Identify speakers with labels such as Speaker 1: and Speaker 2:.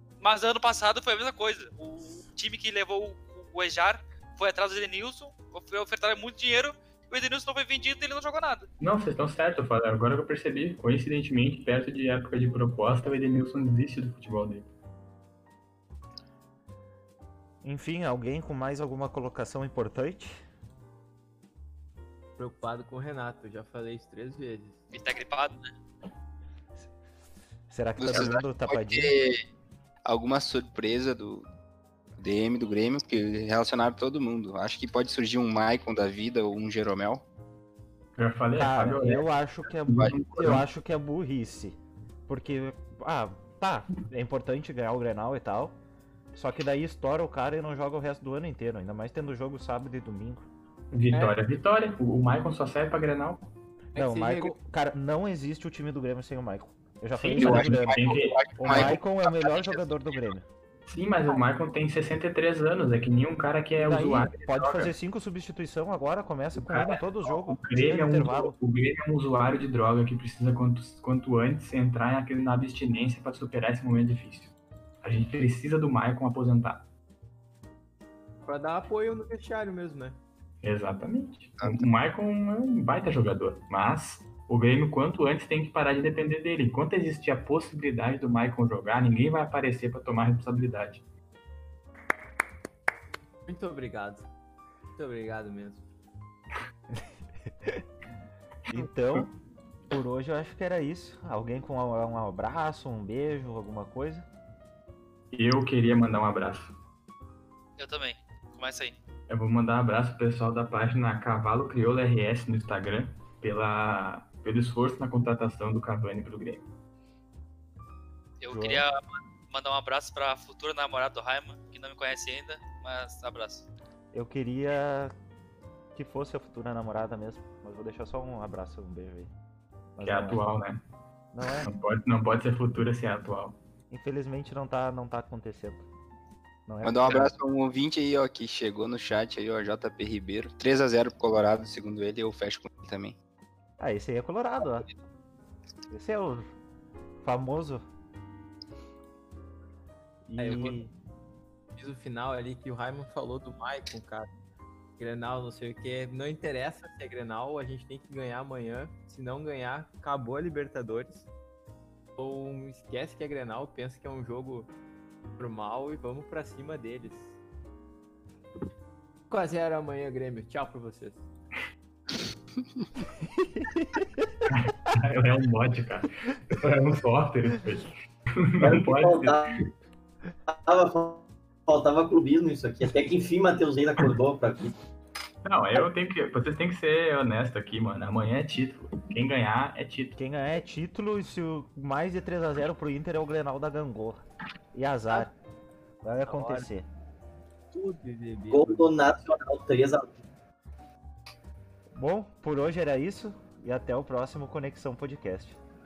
Speaker 1: Mas ano passado foi a mesma coisa. O time que levou o- o Ejar foi atrás do Edenilson, ofe- ofertaram muito dinheiro, e o Edenilson não foi vendido e ele não jogou nada.
Speaker 2: Não, vocês estão certo, eu falei. Agora que eu percebi, coincidentemente, perto de época de proposta, o Edenilson desiste do futebol dele.
Speaker 3: Enfim, alguém com mais alguma colocação importante?
Speaker 4: preocupado com o Renato, eu já falei isso três vezes.
Speaker 1: Ele tá gripado, né?
Speaker 3: Será que tá
Speaker 5: Vocês
Speaker 3: vendo
Speaker 5: Pode
Speaker 3: tapadinho?
Speaker 5: ter alguma surpresa do DM do Grêmio, que relacionar todo mundo. Acho que pode surgir um Maicon da vida ou um Jeromel.
Speaker 2: Eu falei,
Speaker 3: Cara,
Speaker 2: Fábio né? Aurélio.
Speaker 3: Tá, eu acho que é
Speaker 5: Vai.
Speaker 3: eu acho que é burrice. Porque ah, tá, é importante ganhar o Grenal e tal. Só que daí estoura o cara e não joga o resto do ano inteiro, ainda mais tendo jogo sábado e domingo.
Speaker 2: Vitória, vitória. O, o Maicon só serve pra Grenal.
Speaker 4: É
Speaker 3: não,
Speaker 4: que
Speaker 3: o
Speaker 4: seja-
Speaker 3: Michael, cara, não existe o time do Grêmio sem o Michael. Eu já falei
Speaker 2: Sim,
Speaker 3: isso
Speaker 2: eu
Speaker 3: no
Speaker 2: acho que
Speaker 3: Grêmio.
Speaker 2: tem que.
Speaker 3: O
Speaker 5: Michael-
Speaker 3: Michael é o melhor jogador do Grêmio.
Speaker 2: Sim, mas o Maicon tem 63 anos, é que nenhum cara que é
Speaker 3: Daí,
Speaker 2: usuário. ele
Speaker 3: pode
Speaker 2: joga.
Speaker 3: fazer cinco substituição agora, começa
Speaker 2: O
Speaker 3: com
Speaker 2: cara-
Speaker 3: uma em todo o jogo.
Speaker 2: O Grêmio, é
Speaker 3: no intervalo.
Speaker 2: um, o Grêmio é um usuário de droga que precisa, quanto, quanto antes, entrar naquele- na abstinência para superar esse momento difícil. A gente precisa do Maicon aposentado.
Speaker 4: Pra dar apoio no vestiário mesmo, né?
Speaker 2: Exatamente.
Speaker 3: Ah, tá.
Speaker 2: O Maicon é um baita jogador, mas o Grêmio, quanto antes, tem que parar de depender dele. Enquanto existir a possibilidade do Maicon jogar, ninguém vai aparecer para tomar responsabilidade.
Speaker 4: Muito obrigado. Muito obrigado mesmo.
Speaker 3: Então, por hoje eu acho que era isso. Alguém com um um abraço, um beijo, alguma coisa.
Speaker 2: Eu queria mandar um abraço.
Speaker 1: Eu também. Começa aí.
Speaker 2: Eu vou mandar um abraço pro pessoal da página Cavalo Crioulo RS no Instagram pela, pelo esforço na contratação do Cavani pro Grêmio.
Speaker 1: Eu
Speaker 3: João.
Speaker 1: queria mandar um abraço pra futura namorada do Raiman, que não me conhece ainda, mas abraço.
Speaker 3: Eu queria que fosse a futura namorada mesmo, mas vou deixar só um abraço, um beijo aí. Mas
Speaker 2: Que é
Speaker 3: não
Speaker 2: atual, né?
Speaker 3: Não é?
Speaker 2: Não pode, não pode ser futura se é atual.
Speaker 3: Infelizmente não tá, não tá acontecendo. Não é?
Speaker 5: Mandar um abraço pra um ouvinte aí, ó, que chegou no chat aí, ó, JP Ribeiro. 3x0 pro Colorado, segundo ele, eu fecho com ele também.
Speaker 3: Ah, esse aí é colorado, ó. Esse é o famoso. E...
Speaker 4: É, eu vou- Diz o final ali que o Raimond falou do Maicon, cara. Grenal, não sei o que. Não interessa se é Grenal, a gente tem que ganhar amanhã. Se não ganhar, acabou a Libertadores. Ou esquece que é Grenal, pensa que é um jogo normal e vamos pra cima deles. 5x0 amanhã, Grêmio. Tchau pra vocês.
Speaker 2: É um bot, cara. É um software. isso aí. Não
Speaker 6: Era o que
Speaker 2: pode ser.
Speaker 6: faltava, faltava clubismo isso aqui. Até que enfim Matheus Reis acordou pra aqui.
Speaker 2: Não, eu tenho que. Vocês têm que ser honestos aqui, mano. Amanhã é título. Quem ganhar é título.
Speaker 3: Quem ganhar é título e se o mais de 3x0 pro Inter é o Grenal da Gangorra. E azar. Vai acontecer.
Speaker 4: Tudo, bebê.
Speaker 6: Gol do Nacional 3 a
Speaker 3: Bom, por hoje era isso e até o próximo Conexão Podcast.